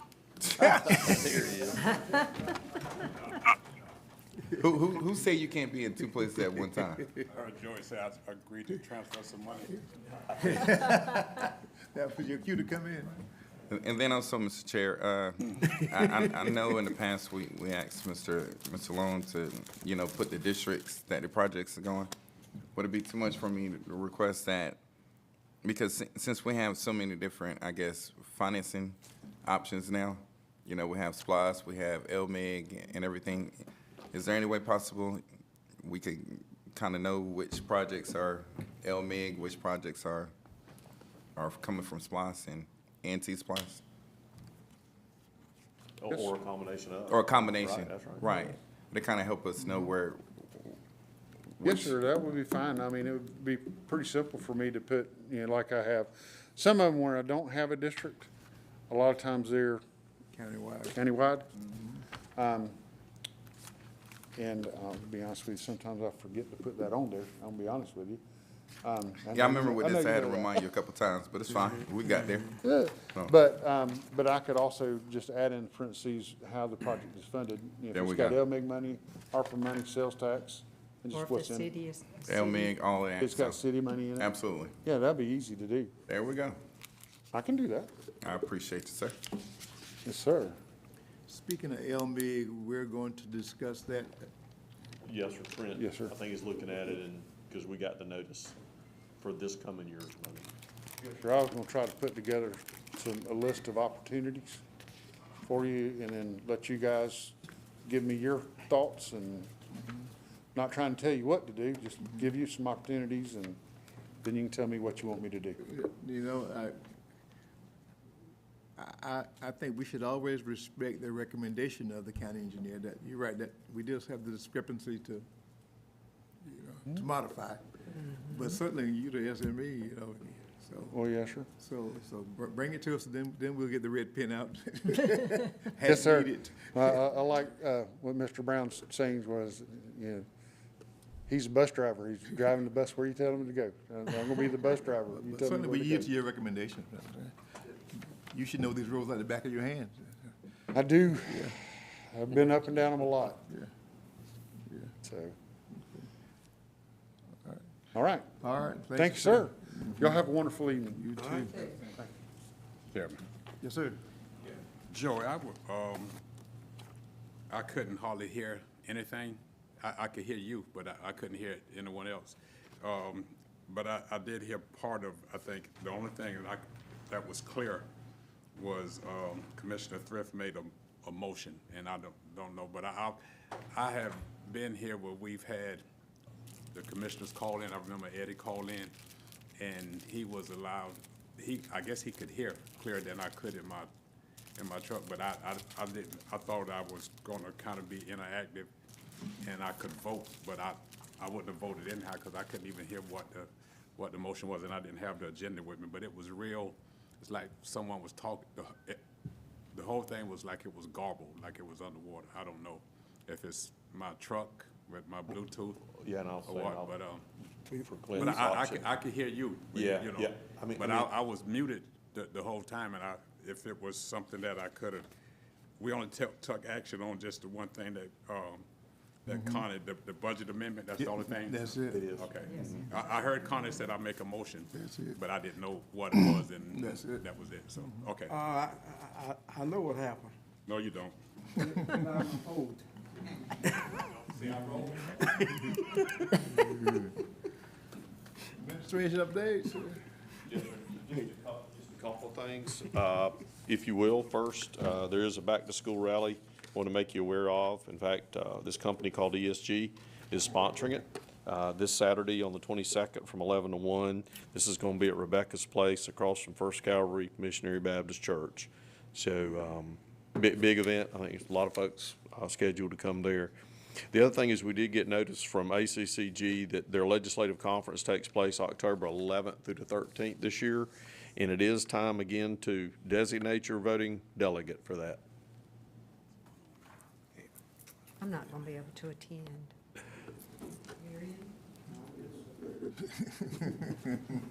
Chairman. Who, who, who say you can't be in two places at one time? Heard Joey say I agreed to transfer some money. That was your cue to come in. And and then also, Mr. Chair, uh, I, I- I know in the past, we, we asked Mr. Mr. Long to, you know, put the districts that the projects are going. Would it be too much for me to request that? Because si- since we have so many different, I guess, financing options now, you know, we have SPOS, we have LMIG and everything. Is there any way possible we could kind of know which projects are LMIG, which projects are are coming from SPOS and anti-SPOS, Or- Or a combination of. or a combination. Right, that's right. Right. To kind of help us know where, Yes, sir, that would be fine. I mean, it would be pretty simple for me to put, you know, like I have. Some of them where I don't have a district, a lot of times they're Countywide. countywide. Mm-hmm. Um, And uh, to be honest with you, sometimes I forget to put that on there, I'll be honest with you. yeah, Um, I know you remember know- with know this, I you had know to that. remind you a couple times, but it's fine. We got there. Yeah, Oh. But, um, but I could also just add in parentheses how the project is funded. You know, There we If go. it's got LMIG money, ARPA money, sales tax, and Or just if what's the in it. city is. LMIG, all of It's that. got so- city money in it. Absolutely. Yeah, that'd be easy to do. There we go. I can do that. I appreciate you, sir. Yes, sir. Speaking of LMB, we're going to discuss that. Yes, sir, Trent. Yes, sir. I think he's looking at it and, because we got the notice for this coming year's money. Sure, I was gonna try to put together some, a list of opportunities for you and then let you guys give me your thoughts and not trying to tell you what to do, just give you some opportunities and then you can tell me what you want me to do. You know, I, I, I- I think we should always respect the recommendation of the county engineer that, you're right, that we just have the discrepancy to, you know, to modify. But certainly you the SME, you know, so, Oh, yeah, sure. so, so br- bring it to us, then, then we'll get the red pin out. Yes, As sir. needed. I, I I like, uh, what Mr. Brown's saying was, you know, he's a bus driver. He's driving the bus where you tell him to go. I'm I'm gonna be the bus driver. You But tell me Certainly, we where to yield go. to your recommendation. You should know these rules like the back of your hand. I do. I've been up and down them a lot. Yeah. Yeah. So. All right. All right. Thank you, sir. Y'all have a wonderful evening. You too. Chairman. Yes, sir. Joey, I, wa- um, I couldn't hardly hear anything. I, I could hear you, but I, I couldn't hear anyone else. Um, but I, I did hear part of, I think, the only thing that I, that was clear was, um, Commissioner Thrift made a, a motion, and I don't, don't know, but I, I, I have been here where we've had the commissioners call in, I remember Eddie called in, and he was allowed, he, I guess he could hear clearer than I could in my, in my truck, but I, I, I didn't, I thought I was gonna kind of be interactive, and I could vote, but I, I wouldn't have voted anyhow, because I couldn't even hear what the, what the motion was, and I didn't have the agenda with me, but it was real, it's like someone was talking, the, it- the whole thing was like it was garbled, like it was underwater, I don't know if it's my truck with my Bluetooth. Yeah, and I'll say, or what, I'll- But, um, For but Clint's I, I option. could, I could hear you. you Yeah, know, yeah. I mean- But I I, mean- I was muted the, the whole time, and I, if it was something that I could have, we only took, took action on just the one thing that, um, that Connie, the, the budget amendment, that's the only thing? That's it. Okay. I, I heard Connie said I make a motion. That's it. But I didn't know what it was, and That's it. that was it, so, okay. Uh, I, I, I- I know what happened. No, you don't. I'm old. Administration updates. Just a Couple of things, uh, if you will. First, uh, there is a back-to-school rally I want to make you aware of. In fact, uh, this company called ESG is sponsoring it uh, this Saturday on the 22nd from 11 to 1. This is going to be at Rebecca's Place across from First Calvary Missionary Baptist Church. So um, big, big event. I think there's a lot of folks uh, scheduled to come there. The other thing is we did get notice from ACCG that their legislative conference takes place October 11th through the 13th this year. And it is time again to designate your voting delegate for that. I'm not going to be able to attend.